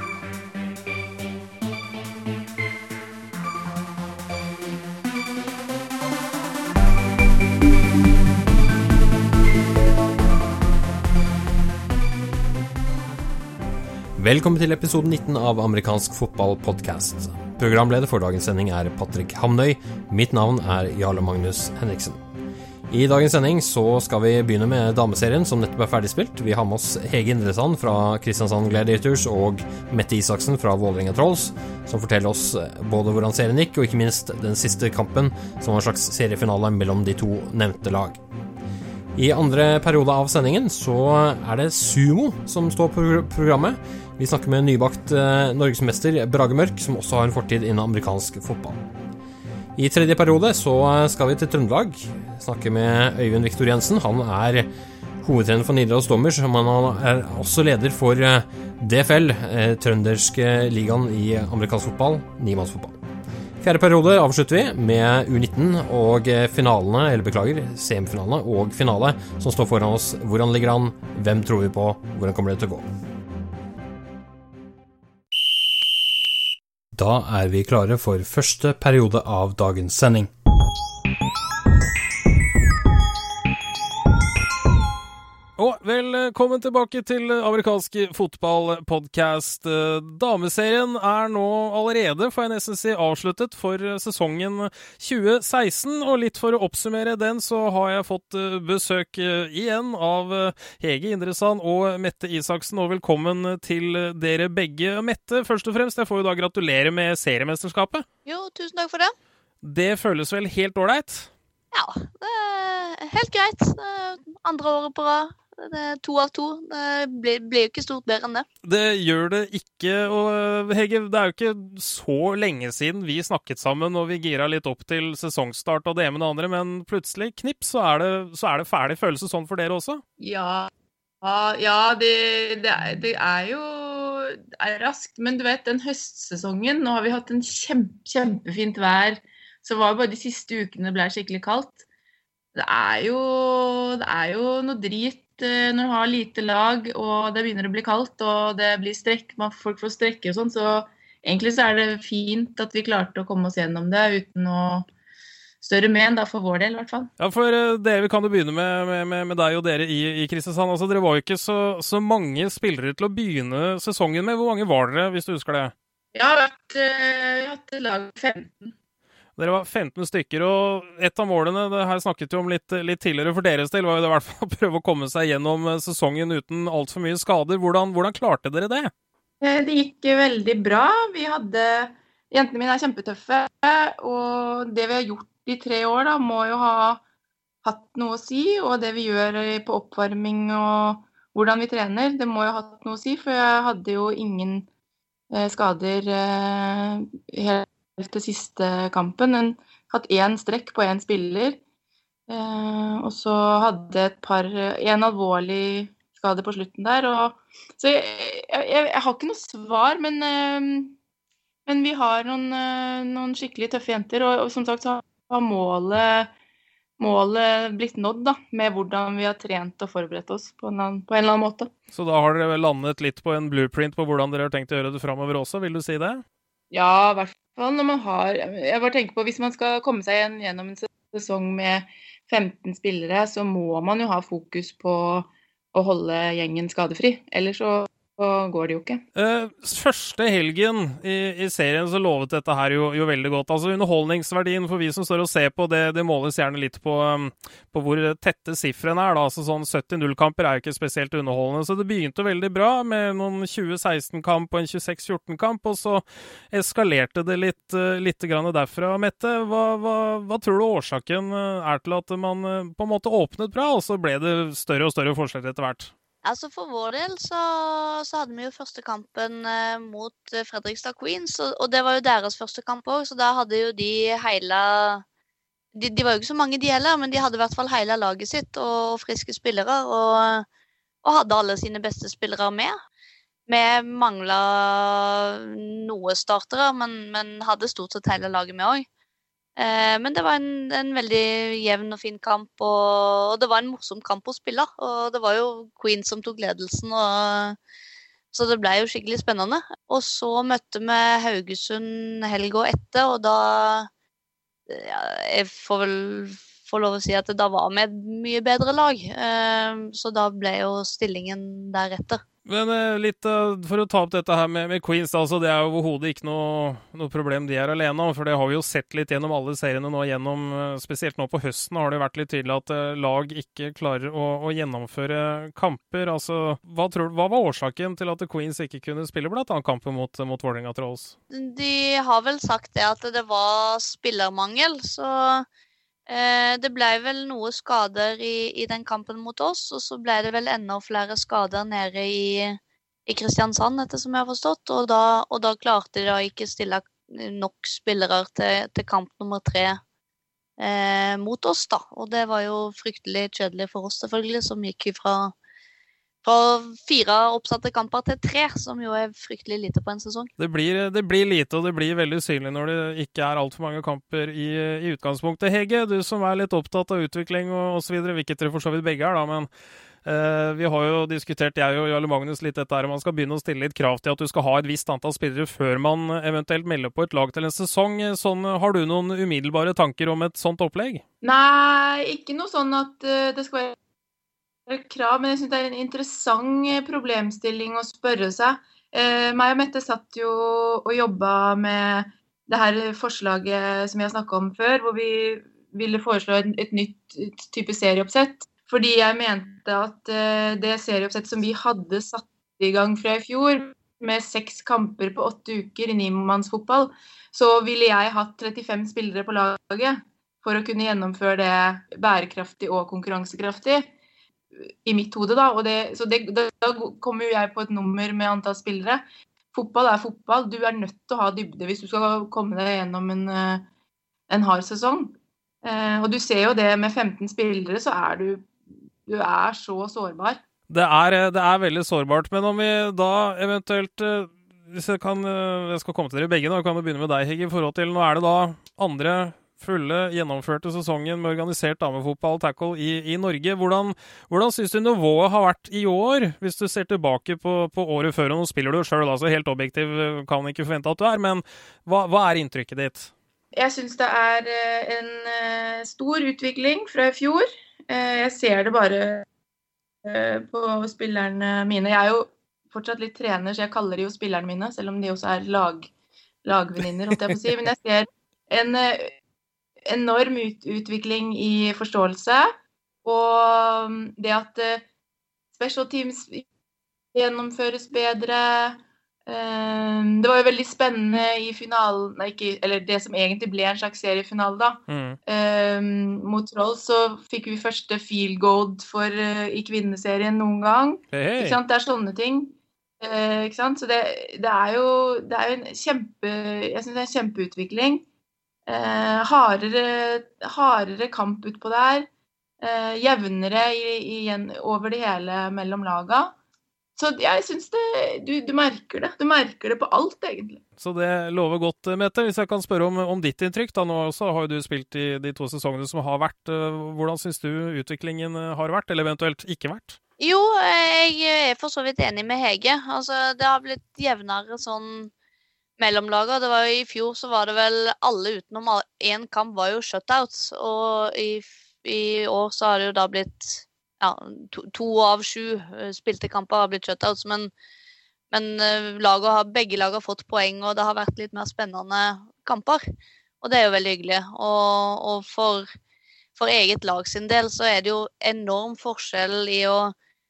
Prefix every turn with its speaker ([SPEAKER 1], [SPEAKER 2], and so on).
[SPEAKER 1] Velkommen til episode 19 av amerikansk fotballpodkast. Programleder for dagens sending er Patrick Hamnøy. Mitt navn er Jarle Magnus Henriksen. I dagens sending så skal vi begynne med dameserien som nettopp er ferdigspilt. Vi har med oss Hege Indresand fra Kristiansand Gladiators og Mette Isaksen fra Vålerenga Trolls, som forteller oss både hvordan serien gikk, og ikke minst den siste kampen, som var en slags seriefinale mellom de to nevnte lag. I andre periode av sendingen så er det sumo som står på programmet. Vi snakker med nybakt eh, norgesmester Brage Mørk, som også har en fortid innen amerikansk fotball. I tredje periode så skal vi til Trøndelag. Snakke med Øyvind Viktor Jensen. Han er hovedtrener for Nidaros Dommers, men han er også leder for eh, DFL, eh, trønderske ligaen i amerikansk fotball, nimannsfotball. Fjerde periode avslutter vi med U19 og finalene, eller beklager, semifinalene og finale, som står foran oss. Hvordan ligger an? Hvem tror vi på? Hvordan kommer det til å gå? Da er vi klare for første periode av dagens sending.
[SPEAKER 2] Og velkommen tilbake til amerikansk fotballpodkast. Dameserien er nå allerede, får jeg nesten si, avsluttet for sesongen 2016. Og litt for å oppsummere den, så har jeg fått besøk igjen av Hege Indresand og Mette Isaksen. Og velkommen til dere begge. Mette, først og fremst, jeg får jo da gratulere med seriemesterskapet.
[SPEAKER 3] Jo, tusen takk for det.
[SPEAKER 2] Det føles vel helt ålreit?
[SPEAKER 3] Ja, det er helt greit. Andre året på rad. Det er to av to. Det blir, blir jo ikke stort bedre enn det.
[SPEAKER 2] Det gjør det ikke. Og Hege, det er jo ikke så lenge siden vi snakket sammen og vi gira litt opp til sesongstart og det ene med det andre, men plutselig, knips, så er det, så er det ferdig. følelse sånn for dere også?
[SPEAKER 4] Ja, ja det, det, er, det er jo det er raskt. Men du vet, den høstsesongen Nå har vi hatt en kjempe, kjempefint vær. Så var det bare de siste ukene det ble skikkelig kaldt. Det er jo, det er jo noe drit når du har lite lag og det begynner å bli kaldt og det blir strekk, folk får strekke og sånn, så egentlig så er det fint at vi klarte å komme oss gjennom det uten å større men, da for vår del i hvert fall.
[SPEAKER 2] Ja, for dere, Vi kan jo begynne med, med, med deg og dere i, i Kristiansand. Altså, dere var jo ikke så, så, mange spillere til å begynne sesongen med. Hvor mange var dere, hvis du husker det?
[SPEAKER 4] Vi har hatt lag 15.
[SPEAKER 2] Dere var 15 stykker, og et av målene det her snakket vi om litt, litt tidligere for deres del, var jo det i hvert fall å prøve å komme seg gjennom sesongen uten altfor mye skader. Hvordan, hvordan, klarte dere det?
[SPEAKER 4] Det gikk veldig bra. Vi hadde Jentene mine er kjempetøffe, og det vi har gjort i tre år, da, må jo ha hatt noe å si. Og det vi gjør på oppvarming og hvordan vi trener, det må jo ha hatt noe å si. For jeg hadde jo ingen skader helt til siste kampen. En, hatt én strekk på én spiller. Eh, og så hadde et par En alvorlig skade på slutten der. Og, så jeg, jeg, jeg, har ikke noe svar, men, eh, men vi har noen, eh, noen, skikkelig tøffe jenter. Og, og som sagt så har målet, målet blitt nådd da, med hvordan vi har trent og forberedt oss på en, annen, på en eller annen måte.
[SPEAKER 2] Så da har dere landet litt på en blueprint på hvordan dere har tenkt å gjøre det framover også, vil du si det?
[SPEAKER 4] Ja, i hvert fall når man har Jeg bare tenker på hvis man skal komme seg igjen gjennom en sesong med 15 spillere, så må man jo ha fokus på å holde gjengen skadefri. Ellers så så går det jo ikke.
[SPEAKER 2] Uh, første helgen i, i, serien så lovet dette her jo, jo, veldig godt. Altså Underholdningsverdien for vi som står og ser på, det, det måles gjerne litt på, um, på hvor tette sifrene er. da, altså sånn 70-0-kamper er jo ikke spesielt underholdende. Så det begynte veldig bra med noen 2016-kamp og en 26-14-kamp, og så eskalerte det litt, uh, litt grann derfra. Mette, hva, hva, hva, tror du årsaken uh, er til at man på en måte åpnet bra, og så ble det større og større forskjeller etter hvert?
[SPEAKER 3] Altså For vår del så, så, hadde vi jo første kampen eh, mot Fredrikstad Queens, og, og, det var jo deres første kamp òg, så da hadde jo de heila de, de, var jo ikke så mange, de heller, men de hadde i hvert fall heila laget sitt og friske spillere. Og, og, hadde alle sine beste spillere med. Vi mangla noe startere, men, men, hadde stort sett hele laget med òg. Eh, men det var en, en, veldig jevn og fin kamp, og, og, det var en morsom kamp å spille. Og det var jo Queen som tok ledelsen, og, så det ble jo skikkelig spennende. Og så møtte vi Haugesund helga etter, og da ja, Jeg får vel få lov å si at da var vi et mye bedre lag. Eh, så da ble jo stillingen deretter.
[SPEAKER 2] Men eh, litt uh, for å ta opp dette her med, med Queens, altså, det er jo overhodet ikke noe, noe, problem de er alene om. For det har vi jo sett litt gjennom alle seriene nå gjennom uh, Spesielt nå på høsten har det vært litt tydelig at lag ikke klarer å, å gjennomføre kamper. Altså, hva, tror, hva, var årsaken til at Queens ikke kunne spille bl.a. kampen mot, mot Vålerenga Trolls?
[SPEAKER 3] De har vel sagt det at det var spillermangel. så Eh, det ble vel noe skader i, i, den kampen mot oss, og så ble det vel enda flere skader nede i, i Kristiansand, etter som jeg har forstått. Og da, og da klarte de da ikke stille nok spillere til, til kamp nummer tre eh, mot oss, da. Og det var jo fryktelig kjedelig for oss, selvfølgelig, som gikk fra fra fire oppsatte kamper til tre, som jo er fryktelig lite på en sesong.
[SPEAKER 2] Det blir, det blir lite, og det blir veldig synlig når det ikke er altfor mange kamper i, i, utgangspunktet. Hege, du som er litt opptatt av utvikling og osv., hvilket dere for så vidt begge er, da, men Uh, vi har jo diskutert, jeg og Jarle Magnus, litt dette her, man skal begynne å stille litt krav til at du skal ha et visst antall spillere før man eventuelt melder på et lag til en sesong. Sånn, har du noen umiddelbare tanker om et sånt opplegg?
[SPEAKER 4] Nei, ikke noe sånn at uh, det skal være krav, men jeg syns det er en interessant eh, problemstilling å spørre seg. Eh, meg og Mette satt jo og jobba med det her forslaget som vi har snakka om før, hvor vi ville foreslå et, et nytt type serieoppsett. Fordi jeg mente at eh, det serieoppsettet som vi hadde satt i gang fra i fjor, med seks kamper på åtte uker i nimannsfotball, så ville jeg hatt 35 spillere på laget for å kunne gjennomføre det bærekraftig og konkurransekraftig i mitt hode, da. Det, så det, da, kommer jo jeg på et nummer med antall spillere. Fotball er fotball. Du er nødt til å ha dybde hvis du skal komme deg gjennom en, eh, en hard sesong. Eh, og du ser jo det med 15 spillere, så er du, du er så sårbar.
[SPEAKER 2] Det er, det er, veldig sårbart. Men om vi da eventuelt eh, hvis jeg, kan, jeg skal komme til dere begge, nå kan vi begynne med deg, Hegge. i forhold til Nå er det da andre fulle, gjennomførte sesongen med organisert damefotball tackle i, i Norge. Hvordan, hvordan syns du nivået har vært i år, hvis du ser tilbake på, på året før? og Nå spiller du sjøl, altså helt objektiv kan ikke forvente at du er, men hva, hva er inntrykket ditt?
[SPEAKER 4] Jeg syns det er eh, en eh, stor utvikling fra i fjor. Eh, jeg ser det bare på spillerne mine. Jeg er jo fortsatt litt trener, så jeg kaller de jo spillerne mine, selv om de også er lag, lagvenninner, holdt jeg på å si. Men jeg ser en enorm ut utvikling i forståelse. Og det at uh, special teams gjennomføres bedre. Um, det var jo veldig spennende i finalen nei, ikke, Eller det som egentlig ble en slags seriefinale, da. Mm. Um, mot Troll så fikk vi første field goal for, uh, i kvinneserien noen gang. Hey. Ikke sant? Det er sånne ting. Uh, ikke sant? Så det, det, er jo det er en kjempe Jeg syns det er en kjempeutvikling. Eh, hardere, hardere kamp utpå der. Eh, jevnere i, i, over det hele mellom laga. Så jeg syns det du, du, merker det. Du merker det på alt, egentlig.
[SPEAKER 2] Så det lover godt, Mette. Hvis jeg kan spørre om, om ditt inntrykk. da Nå også har jo du spilt i de to sesongene som har vært. Eh, hvordan syns du utviklingen har vært, eller eventuelt ikke vært?
[SPEAKER 3] Jo, jeg er for så vidt enig med Hege. Altså, det har blitt jevnere sånn mellomlaga. Det var jo I fjor så var det vel alle utenom én kamp var jo shutouts. Og i, i, år så har det jo da blitt ja, to, to av sju eh, spilte kamper har blitt shutouts. Men, men eh, har, begge lag har fått poeng, og det har vært litt mer spennende kamper. Og det er jo veldig hyggelig. Og, og for, for, eget lag sin del så er det jo enorm forskjell i å